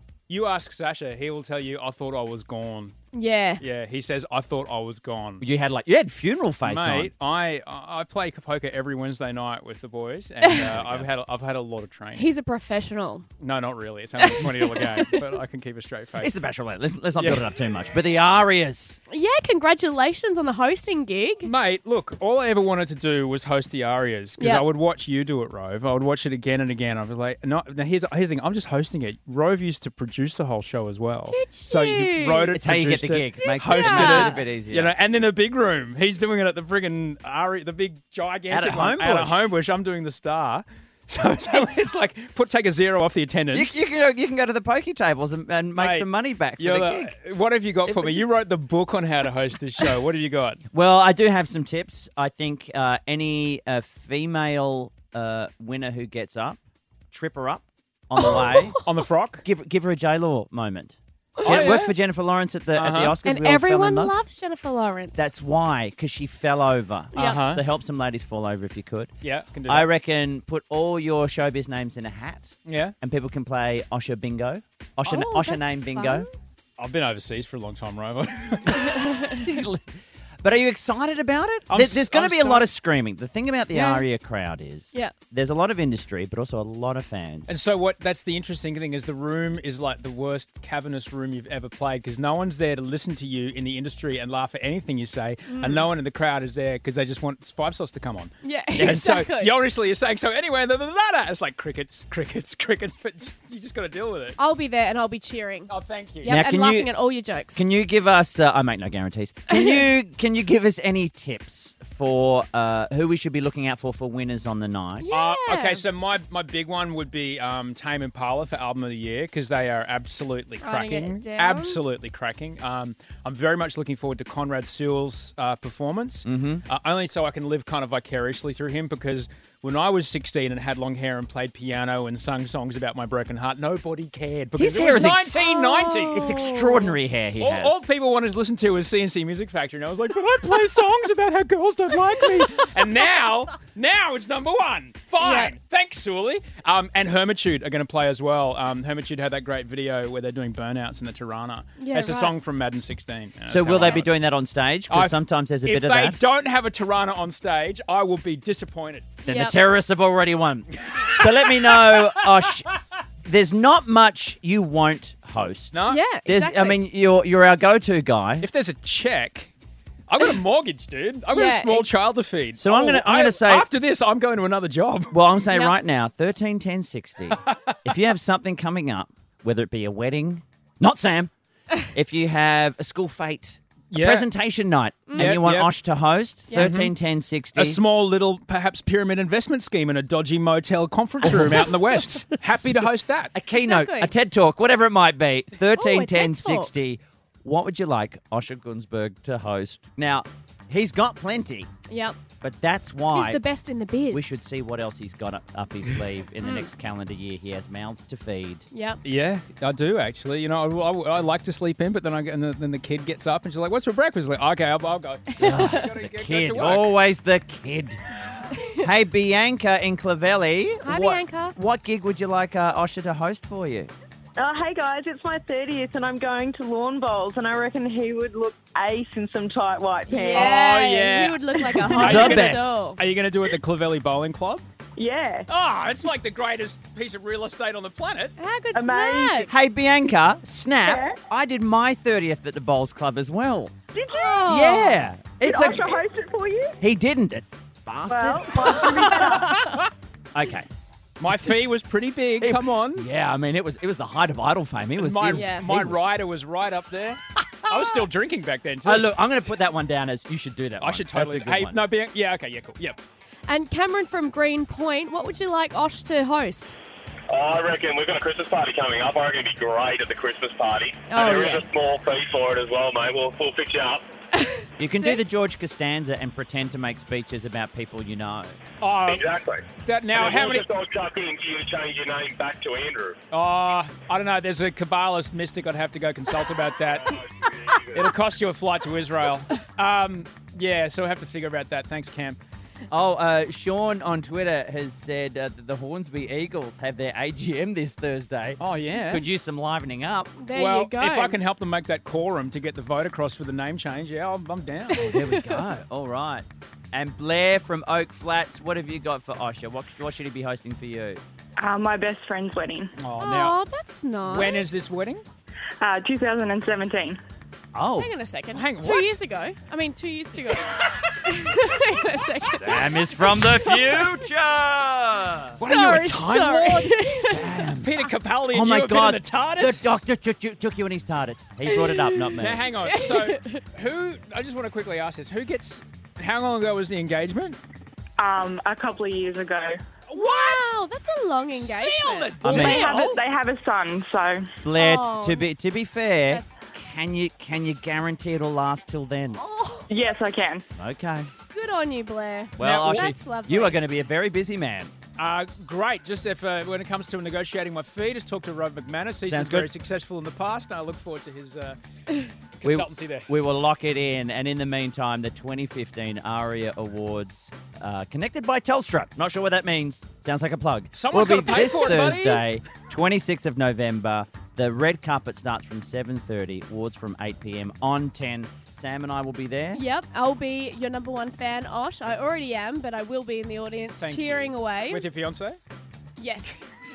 you ask Sasha, he will tell you. I thought I was gone. Yeah. Yeah, he says I thought I was gone. You had like, you had funeral face Mate, I I I play poker every Wednesday night with the boys, and uh, I've had a, I've had a lot of training. He's a professional. No, not really. It's only a twenty dollar game, but I can keep a straight on. It's face. The Bachelorette. Let's, let's not Yeah. build it up too much. But the Arias. Yeah, congratulations on the hosting gig. Mate, look, all I ever wanted to do was host the Arias because Yeah. I would watch you do it, Rove. I would watch it again and again. I was like, no, now here's, here's the thing. I'm just hosting it. Rove used to produce the whole show as well. Did So you you? wrote it, It's how you get the produced it, gig. Makes it hosted a ya? little bit easier. You know, and then the big room. He's doing it at the friggin' Ari, the big gigantic Out at one, Out at Homebush. Homebush. I'm doing the star. So, so it's like put take a zero off the attendance. you, you, can go, you can go to the pokey tables and, and make Mate, some money back for the You're the- gig. what have you got for If me? it's- You wrote the book on how to host this show. What have you got? Well, I do have some tips. I think uh, any uh, female uh, winner who gets up, trip her up on the way. On the frock? Give give her a J Law moment. Oh, It works yeah? for Jennifer Lawrence at the at Uh-huh. the Oscars. And we all fell in everyone love. loves Jennifer Lawrence. That's why, because she fell over. Yeah. Uh-huh. So help some ladies fall over if you could. Yeah, can do that. I reckon put all your showbiz names in a hat, yeah. and people can play Osha Bingo, Osha Oh, Osha that's name Bingo. I've been overseas for a long time, Rover. But are you excited about it? I'm There- s- there's going to be I'm a lot so- of screaming. The thing about the Yeah. ARIA crowd is Yeah. there's a lot of industry, but also a lot of fans. and so what that's the interesting thing is the room is like the worst cavernous room you've ever played because no one's there to listen to you in the industry and laugh at anything you say Mm. and no one in the crowd is there because they just want five sauce to come on. Yeah, And exactly. so you obviously you're saying so anyway, blah, blah, blah, blah. it's like crickets, crickets, crickets, but just- you just got to deal with it. I'll be there and I'll be cheering. Oh, thank you. Yep, Now, and can you- laughing at all your jokes. Can you give us? Uh, I make no guarantees. Can you can you give us any tips for uh, who we should be looking out for for winners on the night? Uh, Yeah. okay, so my, my big one would be um, Tame Impala for album of the year because they are absolutely Running it cracking, down. absolutely cracking. Um, I'm very much looking forward to Conrad Sewell's uh, performance, mm-hmm. uh, only so I can live kind of vicariously through him because when I was 16 and had long hair and played piano and sung songs about my broken heart, nobody cared because His it hair was is ex- Oh. 1990. It's extraordinary hair he All, has. all people wanted to listen to was CNC Music Factory, and I was like, "But I play songs about how girls don't like me." And now, now it's number one. Fine, Yeah. thanks, Sully. Um, and Hermitude are going to play as well. Um, Hermitude had that great video where they're doing burnouts in the Tirana. Yeah, it's a right. song from Madden 16. and so that's will how I they be know it. doing that on stage? Because I've- sometimes there's a If bit they of that. don't have a Tirana on stage, I will be disappointed. then Yep. the terrorists have already won. so let me know, Osh. There's not much you won't host. No, Yeah, There's, exactly. I mean, you're you're our go-to guy. If there's a check. I've got a mortgage, dude. I've got Yeah, a small ex- child to feed. Oh, So I'm gonna- I'm I- gonna say- after this, I'm going to another job. Well, I'm saying Yep. right now, thirteen ten sixty. if you have something coming up, whether it be a wedding, not Sam, if you have a school fete, a Yeah. presentation night, Yeah, and you want yeah. Osh to host, Yeah. Mm-hmm. thirteen ten sixty. A small little, perhaps pyramid investment scheme in a dodgy motel conference room out in the west. Happy to host that. a keynote, Exactly. a TED talk, whatever it might be, Ooh, thirteen a TED ten Talk. sixty. What would you like Osher Gunsberg to host? Now, he's got plenty, Yep. but that's He's why the best Mm. in the biz. we should see what else he's got up, up his sleeve in the next calendar year. He has mouths to feed. Yep. Yeah, I do actually. You know, I, I- I like to sleep in, but then I get, and the, then the kid gets up and she's like, "What's for breakfast?" Like, okay, I'll, I'll go. Gotta get- The get to kid, work. always the kid. hey, Bianca in Clavelli. Hi, what, Bianca. What gig would you like uh, Osha to host for you? Oh, hey guys, it's my 30th and I'm going to Lawn Bowls and I reckon he would look ace in some tight white pants. Yeah, Oh, yeah. You would look like a Are hot you The gonna- best. doll. Are you going to do it at the Clavelli Bowling Club? Yeah. Ah, it's like the greatest piece of real estate on the planet. How good's Amazing. that? Hey, Bianca, snap. Yeah? I did my 30th at the Bowls Club as well. Did you? Oh. Yeah. Did It's I shall host it for you? he didn't. It, bastard. Well, mine's gonna be better. okay. My fee was pretty big. Come on. Yeah, I mean, it was it was the height of idol fame. It was. My, it was- Yeah. it my was- rider was right up there. I was still drinking back then, too. Oh, look, I'm going to put that one down as you should do that. I one. should That's totally. a good Hey, one. no, being, yeah, okay, yeah, cool. Yep. And Cameron from Green Point, what would you like Osh to host? Oh, I reckon we've got a Christmas party coming up. I reckon it'd be great at the Christmas party. Oh, and there is yeah. a small fee for it as well, mate. We'll, we'll fix you up. You can Sit. do the George Costanza and pretend to make speeches about people you know. Oh, Exactly. that now, And how we'll many? Just all chuck in, you change your name back to Andrew. Oh, I don't know. There's a Kabbalist mystic I'd have to go consult about that. It'll cost you a flight to Israel. Um, yeah, so I have to figure about that. Thanks, Cam. Oh, uh, Sean on Twitter has said uh, that the Hornsby Eagles have their AGM this Thursday. Oh, yeah. Could use some livening up. There well, you go. if I can help them make that quorum to get the vote across for the name change, yeah, I'm, I'm down. Oh, There we go. All right. And Blair from Oak Flats, what have you got for Osha? What, what should he be hosting for you? uh, my best friend's wedding, Oh, now, Oh, that's nice. when is this wedding? uh, 2017. Oh, Hang on a second. Hang on, two what? years ago. I mean, two years ago. Hang on a second. Sam is from the future. What are you, a Sorry, Time sorry. Lord? Peter Capaldi and Oh you my have God! been in the TARDIS? doctor took, took- took you in his TARDIS. He brought it up, not me. Now, hang on. So, who, I just want to quickly ask this. Who gets, how long ago was the engagement? Um, a couple of years ago. Wow, that's a long engagement. I mean- They have a, they have a son, so Blair, t- Oh. to be to be fair, That's- can you can you guarantee it'll last till then? Oh, yes, I can. Okay. good on you, Blair. Well, Now, Oshie, that's lovely. you are going to be a very busy man. Uh, great. Just if uh, when it comes to negotiating my fee, just talk to Rob McManus. He's Sounds been very good. successful in the past, and I look forward to his uh, We- consultancy there. We will lock it in, and in the meantime, the 2015 ARIA Awards, uh, connected by Telstra. Not sure what that means. Sounds like a plug. Someone's will be gotta pay this for it, buddy. Thursday, 26th of November. The red carpet starts from 7:30. Awards from 8 p.m. on 10. Sam and I will be there. Yep, I'll be your number one fan, Osh. I already am, but I will be in the audience Thank you. cheering away. With your fiance? yes,